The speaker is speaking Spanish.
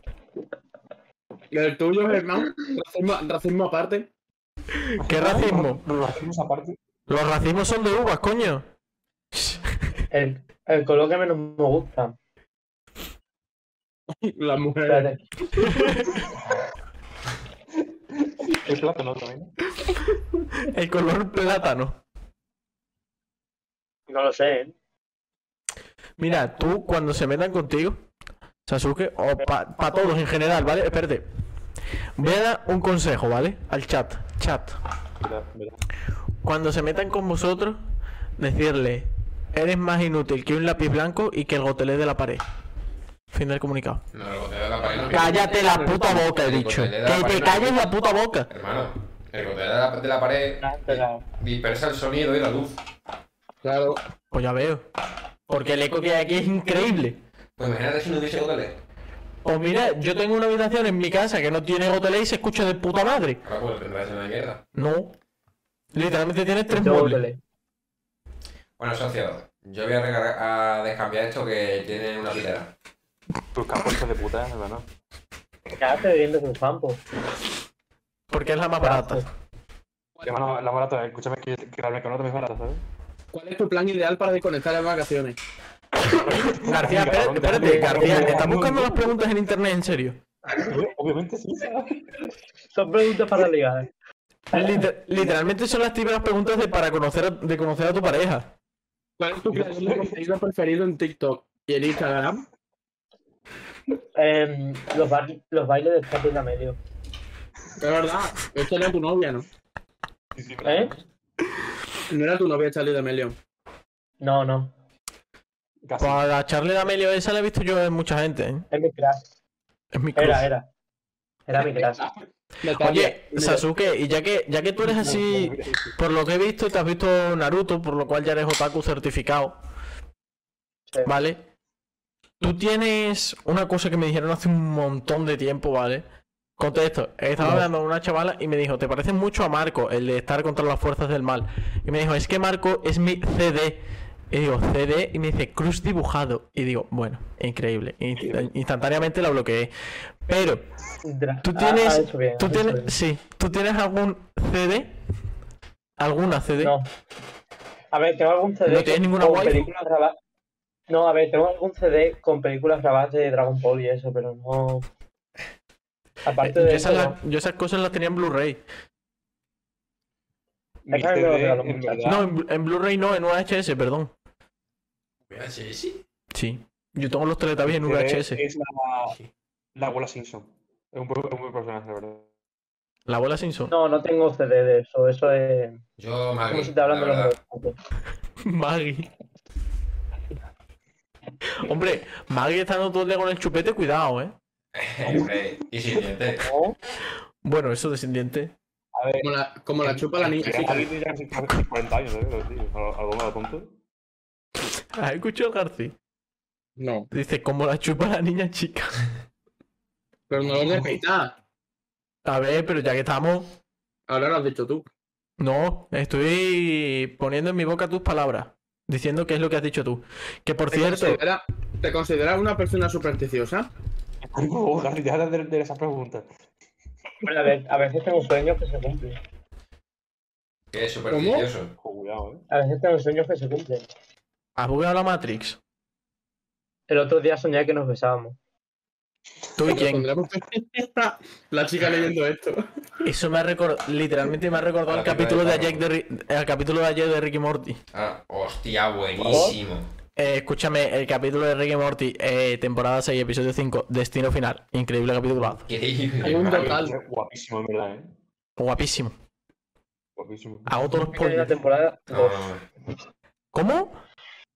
¿El tuyo, Germán? ¿Racismo, racismo aparte? ¿Qué racismo? Los racismos aparte. Los racismos son de uvas, coño. El, el color que menos me gusta. Las mujeres. Espérate. El plátano también. El color plátano. No lo sé, ¿eh? Mira, tú cuando se metan contigo, Sasuke, o para todos en general, ¿vale? Espérate. Voy a dar un consejo, ¿vale? Al chat. Chat. ¿verdad? ¿verdad? Cuando se metan con vosotros, decirle, eres más inútil que un lápiz blanco y que el gotelé de la pared. Fin del comunicado. No, el goteo de la pared no Ah, es- Cállate la puta boca, he dicho. Que te calles la puta boca. Hermano, el goteo de la, de la pared Nada, nada. dispersa el sonido y la luz. Claro. Pues ya veo. Porque el eco que hay aquí es increíble. Pues imagínate si no hubiese gotele. O mira, yo tengo una habitación en mi casa que no tiene gotelé y se escucha de puta madre. Ahora pues tendrás una mierda. No. Literalmente tienes tres Tengo muebles. tele. Bueno, socios, yo voy a, regar- a descambiar esto que tiene una pitera. Tus capos hijos de puta, hermano. Quédate bebiendo sus campos. Porque es la más barata. Hermano, la barata, escúchame que grabarme con otro es barata, ¿sabes? ¿Cuál es tu plan ideal para desconectar las vacaciones? García, espérate, espérate, García, ¿estás buscando las preguntas en internet en serio? Obviamente sí, ¿sabes? Son preguntas para ligar. ¿eh? Liter- literalmente son las típicas preguntas de para conocer a- de conocer a tu pareja. ¿Cuál es tu creador de contenido preferido en TikTok y en Instagram? Em, los, ba- los bailes de Scott y la medio. Es verdad, esta era tu novia, ¿no? Sí, sí, ¿Eh? No era tu novia Charlie de Melion. No, no. Casi. Para Charlie D'Amelio esa la he visto yo en mucha gente, ¿eh? Es mi crash. Es mi cruz. Era, era. Era mi crash. Oye, Sasuke, y ya que, ya que tú eres así, por lo que he visto, te has visto Naruto, por lo cual ya eres otaku certificado. Sí. ¿Vale? Tú tienes una cosa que me dijeron hace un montón de tiempo, ¿vale? Contesto, estaba hablando con una chavala y me dijo, ¿te pareces mucho a Marco, el de estar contra las fuerzas del mal? Y me dijo, es que Marco es mi CD. Y digo, CD, y me dice, cruz dibujado. Y digo, bueno, increíble. Inst- Instantáneamente la bloqueé. Pero, Dra- ¿Tú ha- tienes- ha hecho bien, ¿Tú ha hecho tienes, sí, ¿tú tienes algún CD? ¿Alguna CD? bien. No. A ver, tengo algún CD. ¿No tienes con- ninguna con waifu? películas grabadas. No, a ver, tengo algún CD con películas grabadas de Dragon Ball y eso, pero no. Eh, Aparte yo, de eso, esas no. la- yo esas cosas las tenía en Blu-ray. Mi Déjame que lo CD, regalo, en muchacho. verdad, No, en, Blu- en Bluray no, en VHS, perdón. Sí, sí. Sí. Yo tengo los Teletubbies en mi CD VHS. eh, Es la, la abuela Simpson. Es un buen, un buen personaje, la verdad. La abuela Simpson. No, no tengo CD de eso. Eso es. Yo, ¿Cómo Maggie, se está hablando la los verdad. dos? Maggie. Hombre, Maggie está dando todo el día con el chupete, cuidado, eh. Hombre, y siguiente. Bueno, eso descendiente. Como la, como la chupa la niña. Que Alguien tiene ya casi 40 años, ¿eh? Tío, Algo más tonto. ¿Has escuchado el Garci? No, Dice, como la chupa la niña chica. pero no lo necesitas. A ver, pero ya que estamos. Ahora lo has dicho tú. No, estoy poniendo en mi boca tus palabras. Diciendo que es lo que has dicho tú. Que por ¿Te, cierto. considera- ¿Te consideras una persona supersticiosa? Por favor, Gary, deja de hacer esas preguntas. Hombre, a, ver, a veces tengo sueños que se cumplen. Que es supersticioso. Ojo, Cuidado, ¿eh? A veces tengo sueños que se cumplen. ¿Has jugado la Matrix? El otro día soñé que nos besábamos. ¿Tú y ¿Te quién? pondremos- la chica leyendo esto. Eso me ha recordado. Literalmente me ha recordado el La película capítulo de de ayer de, Ri- el capítulo de ayer de Ricky Morty. Ah, hostia, buenísimo. Eh, escúchame, el capítulo de Ricky Morty, eh, temporada 6, episodio 5, Destino Final. Increíble capítulo. Hay Increíble. un madre. total. Guapísimo, en verdad, ¿eh? Guapísimo. Guapísimo. Ah. Hago todos los Me quedé en la spoilers. temporada Ah. No, dos. no, no. ¿Cómo?